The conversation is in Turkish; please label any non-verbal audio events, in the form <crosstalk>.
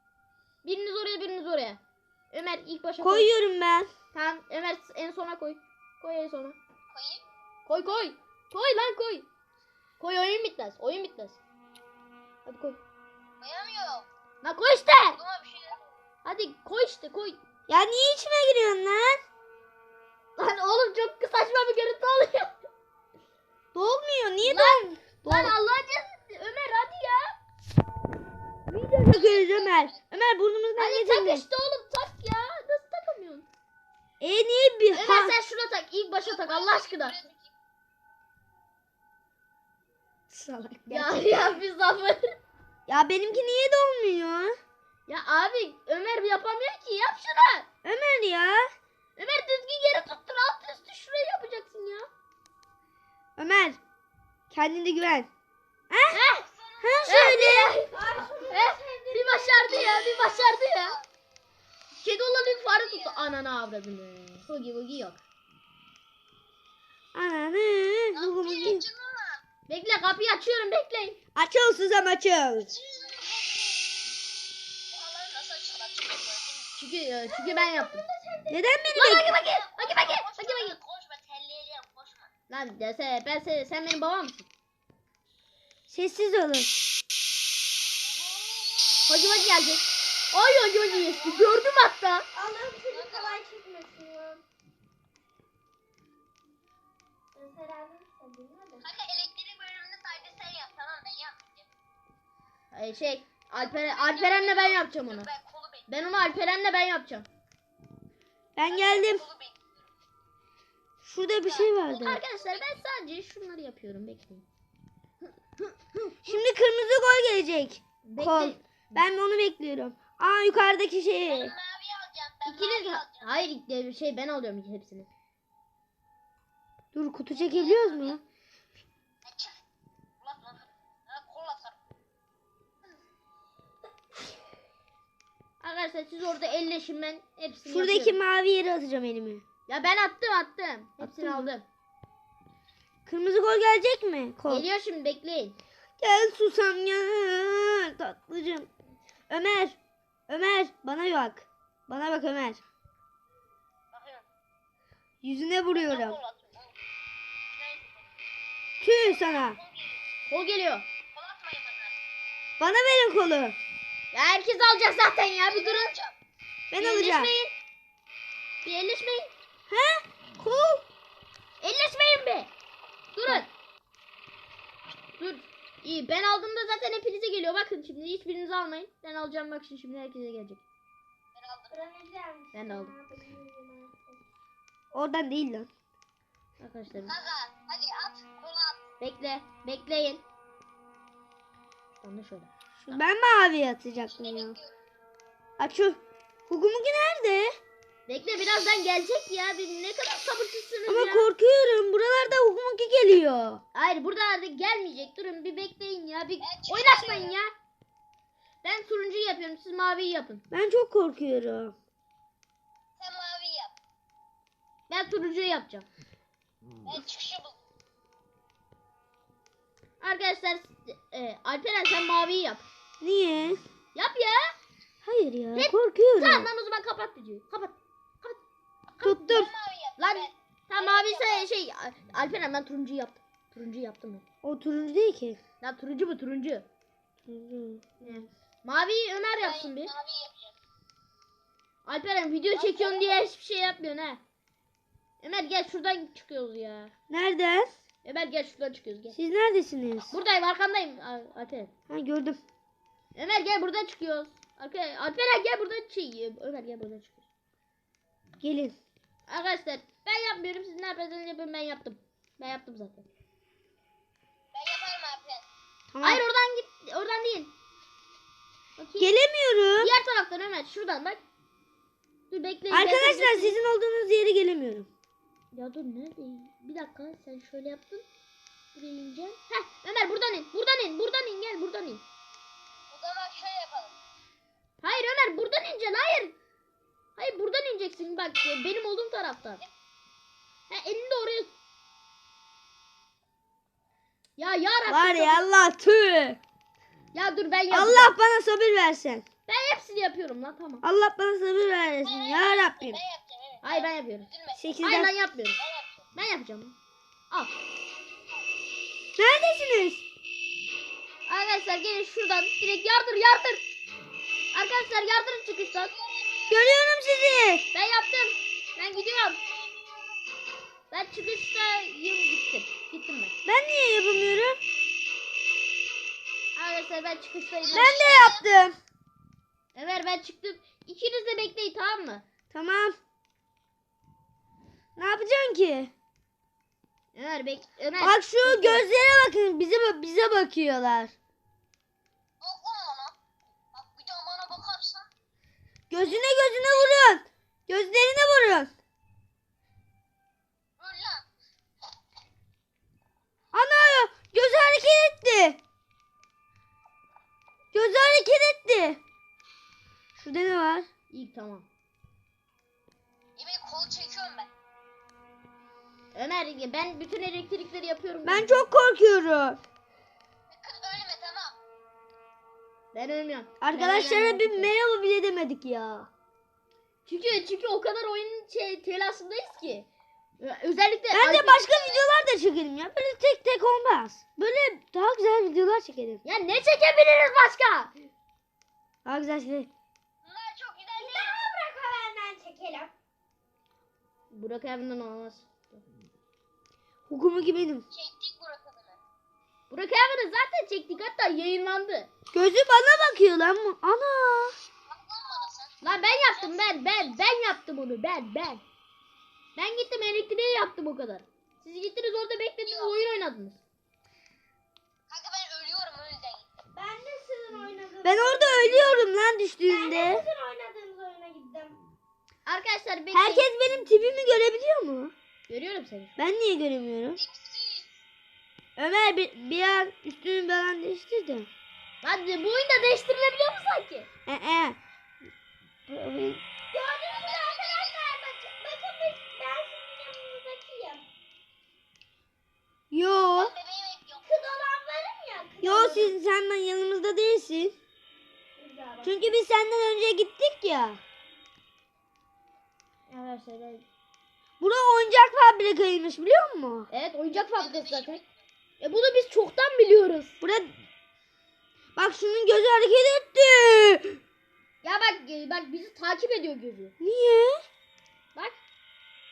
Biriniz oraya biriniz oraya. Ömer ilk başa koy. Koyuyorum ben. Tamam Ömer en sona koy. Koy en sona. Koyayım. Koy koy. Koy lan koy. Koy oyun bitmez. Oyun bitmez. Hadi koy. Koyamıyorum. Lan koy işte. Bir şey. Hadi koy işte koy. Ya niye içime giriyorsun lan? Lan oğlum çok saçma bir görüntü oluyor. Dolmuyor. Niye Lan, dol? lan Allah'ın cezası. Ömer hadi ya. Video çekiyoruz Ömer. Ömer burnumuzdan Hadi tak getirdi. işte oğlum tak ya. Nasıl takamıyorsun? E niye bir Ömer ha? sen şuna tak. İlk başa tak Allah aşkına. Salak Ya gerçekten. ya biz zafer. Ya benimki niye dolmuyor? Ya abi Ömer yapamıyor ki yap şunu. Ömer ya. Ömer düzgün yere tuttur alt üstü şurayı yapacaksın ya. Ömer. Kendine güven. Ha? Heh. Ha şöyle. Heh, bir başardı ya bir başardı ya. Kedi olan bir fare tuttu. Ananı avradını. Hugi hugi yok. Ananı. Bugu bugu. Bekle kapıyı açıyorum bekleyin. Açıl Suzan açıl. Çünkü e, çünkü ben yaptım. Neden beni Lan bek- hagi bagi hagi bagi hagi Koşma, bagi. koşma, telleyeceğim, koşma. Lan dese ben sen, sen benim babam mısın? Sessiz olun. Hagi bagi gelecek. Ay hagi bagi geçti. Gördüm hatta. Allah'ım seni kolay bilmedin. Kanka Ay şey Alper Alperen'le ben yapacağım onu. Ben onu Alperen'le ben yapacağım. Ben geldim. Şurada bir şey vardı. Arkadaşlar ben sadece şunları yapıyorum bekleyin. <laughs> Şimdi kırmızı gol gelecek. Kol. Bekleyin. Ben onu bekliyorum. Aa yukarıdaki şey. Ben mavi alacağım. Ben İkiniz mavi alacağım. hayır şey ben alıyorum hepsini. Dur kutu çekebiliyoruz mu Arkadaşlar siz orada elleşin ben hepsini Şuradaki yapıyorum. mavi yere atacağım elimi. Ya ben attım attım. Hepsini Attın mı? aldım. Kırmızı gol gelecek mi? Kol. Geliyor şimdi bekleyin. Gel susam ya tatlıcım. Ömer. Ömer bana bak. Bana bak Ömer. Bakıyorum. Yüzüne vuruyorum. Tüh sana. Kol geliyor. Bana verin kolu. Ya herkes alacak zaten ya bir durun. Ben Bir alacağım. elleşmeyin. Bir elleşmeyin. He? Kol. Elleşmeyin be. Durun. Dur. İyi ben aldığımda zaten hepinize geliyor. Bakın şimdi hiçbirinizi almayın. Ben alacağım bak şimdi, şimdi herkese gelecek. Ben aldım. Öğreneceğim. Ben de aldım. Oradan değil lan. Arkadaşlar Kanka hadi at. Kol at. bekle. Bekleyin. Da şöyle. Ben mavi atacaktım ya. Bak şu Hugumuki nerede? Bekle birazdan gelecek ya. Bir ne kadar sabırsızsınız Ama ya. korkuyorum. Buralarda Hugumuki geliyor. Hayır burada artık gelmeyecek. Durun bir bekleyin ya. Bir Ben oynaşmayın ya. Ben turuncuyu yapıyorum. Siz maviyi yapın. Ben çok korkuyorum. Sen mavi yap. Ben turuncuyu yapacağım. Ben çıkışı bul. Arkadaşlar e, Alperen sen maviyi yap. Niye? Yap ya. Hayır ya Ne? korkuyorum. Tamam lan o zaman kapat videoyu. Kapat. Kapat. Tuttum. Mavi yap. Lan tamam mavi ise şey Alperen ben turuncuyu yaptım. Turuncuyu yaptım ben. O turuncu değil ki. Ya turuncu bu turuncu. Turuncu. Maviyi Ömer Ben yapsın bir. mavi yapacağım. Alperen video çekiyorsun diye hiçbir şey yapmıyorsun ha. Ömer gel şuradan çıkıyoruz ya. Nereden? Ömer gel şuradan çıkıyoruz gel. Siz neredesiniz? Buradayım arkandayım Al- Alperen. Ha gördüm. Ömer gel buradan çıkıyoruz. Alperen, Alperen gel buradan şey Ömer gel buradan çıkıyoruz. Gelin. Arkadaşlar ben yapmıyorum siz ne yaparsanız yapın ben yaptım. Ben yaptım zaten. Ben yaparım abi. Tamam. Hayır oradan git oradan değil. Bakayım. Gelemiyorum. Diğer taraftan Ömer şuradan bak. Dur bekleyin. Arkadaşlar bekleyin. sizin olduğunuz yere gelemiyorum. Ya dur neredeyim? Bir dakika sen şöyle yaptın. Buraya ineceksin. Heh Ömer buradan in. Buradan in. Buradan in gel buradan in. Hayır Ömer buradan ineceksin hayır. Hayır buradan ineceksin bak e, benim olduğum taraftan. Ha elini de oraya. Ya ya Rabbim. Var ya Allah tüh. Ya dur ben yapacağım. Allah bana sabır versin. Ben hepsini yapıyorum lan tamam. Allah bana sabır versin ya Rabbim. Ben yapacağım evet. Hayır ben yapıyorum. Üzülme. Hayır ben Sekizden. yapmıyorum. Ben yapacağım. Ben yapacağım. Al. Neredesiniz? Arkadaşlar gelin şuradan direkt yardır yardır. Arkadaşlar yardırın çıkıştan. Görüyorum sizi. Ben yaptım. Ben gidiyorum. Ben çıkıştayım gittim. Gittim ben. Ben niye yapamıyorum? Arkadaşlar ben çıkıştayım. Ben de yaptım. Ömer ben çıktım. İkiniz de bekleyin tamam mı? Tamam. Ne yapacaksın ki? Ömer bek Ömer. Bak şu gözlere bakın. Bize bize bakıyorlar. Gözüne gözüne vurun. Gözlerine vurun. Ana gözü hareket etti. Gözü hareket etti. Şurada ne var? İyi tamam. Yemin kolu çekiyorum ben. Ömer ben bütün elektrikleri yapıyorum. Ben çok korkuyorum. Ben ölmüyorum. Arkadaşlara Ben- bir merhaba bile demedik ya. Çünkü çünkü o kadar oyun şey, telaşındayız ki. Özellikle Bence Alper- başka videolar da çekelim ya. Böyle tek tek olmaz. Böyle daha güzel videolar çekelim. Ya ne çekebiliriz başka? Daha güzel şey. Bunlar çok güzel değil. Bırak hemen çekelim. Burak evinden olmaz. Hukumu ki benim. Burak Ayağını zaten çektik hatta yayınlandı. Gözü bana bakıyor lan. bu. Ana. Lan bana sen. Lan ben yaptım ben ben ben yaptım onu ben ben. Ben gittim elektriği yaptım o kadar. Siz gittiniz orada beklediniz oyun oynadınız. Kanka ben ölüyorum o yüzden gittim. Ben de sizin oynadığınız Ben orada ölüyorum lan Ben de düştüğümde. sizin oynadığınız oyuna gittim. Arkadaşlar bekleyin. Herkes benim tipimi görebiliyor mu? Görüyorum seni. Ben niye göremiyorum? Ömer bir, bir an üstünü falan değiştir de. Lan bu oyunda değiştirilebiliyor mu sanki? Ee, e. Gördünüz mü arkadaşlar? Bakın, bakın ben ben sizin yanınızdakiyim. Yo. Ben. Kız olan varım ya. Kız Yo olan. siz sen ben yanımızda değilsin. Çünkü biz senden önce gittik ya. Arkadaşlar Bura oyuncak fabrikaymış biliyor musun? Evet oyuncak fabrikası zaten. E bunu biz çoktan biliyoruz. Bura Bak şunun gözü hareket etti. Ya bak e, bak bizi takip ediyor gözü. Niye? Bak.